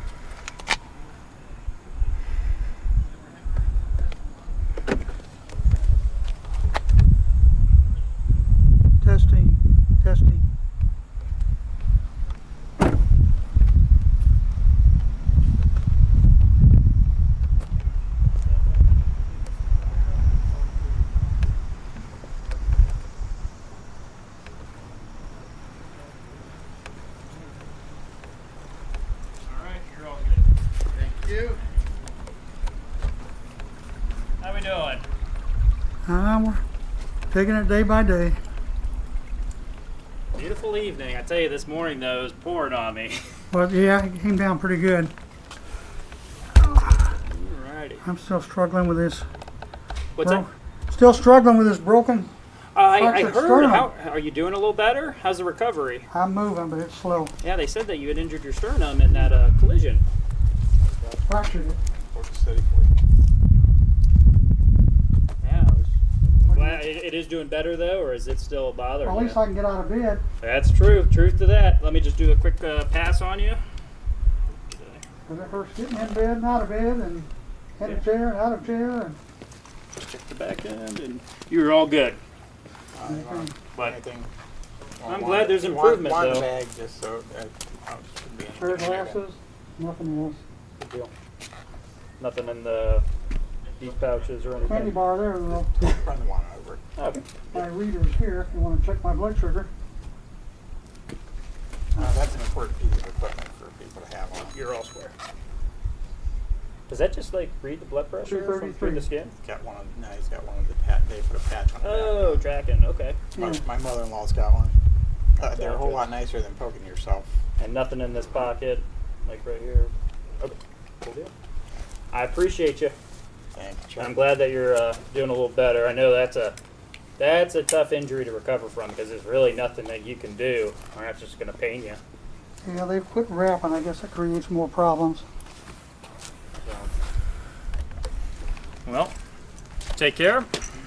doing? Uh, we're taking it day by day. Beautiful evening. I tell you, this morning though, it was pouring on me. But yeah, it came down pretty good. Alrighty. I'm still struggling with this. What's up? bro- Still struggling with this broken. Uh, I, I Toxic heard. sternum. How are you doing? A little better? How's the recovery? I'm moving, but it's slow. Yeah, they said that you had injured your sternum in that uh, collision. Fractured it. Working steady for you. Yeah. I was- Well, it, it is doing better though, or is it still bothering At you? least I can get out of bed. That's true. Truth to that. Let me just do a quick uh, pass on you. Because at first getting in bed and out of bed and in Yeah. a chair and out of chair and Check the back end, and you're all good. everything. But Anything? I'm One- glad there's one- improvement, one though. bag just so that I was being- pair of glasses, nothing else. nothing in the these pouches or anything. Oh, Candy bar there though. Run the one over. Okay. My reader's here if you want to check my blood sugar. Uh, that's an important piece of equipment for people to have on. You're all square. Does that just like read the blood pressure from through 233. the skin? Got one of, no, he's got one of the pat, they put a patch on it. Oh, tracking. Okay. My, Yeah. my mother-in-law's got one. Uh, they're a whole Gotcha. lot nicer than poking yourself. And nothing in this pocket, like right here. Okay. Cool deal. I appreciate you. Thank you, Chuck. I'm glad that you're uh, doing a little better. I know that's a that's a tough injury to recover from because there's really nothing that you can do, or that's just gonna pain you. Yeah, they've quit wrapping. I guess that creates more problems. So. Well, take care.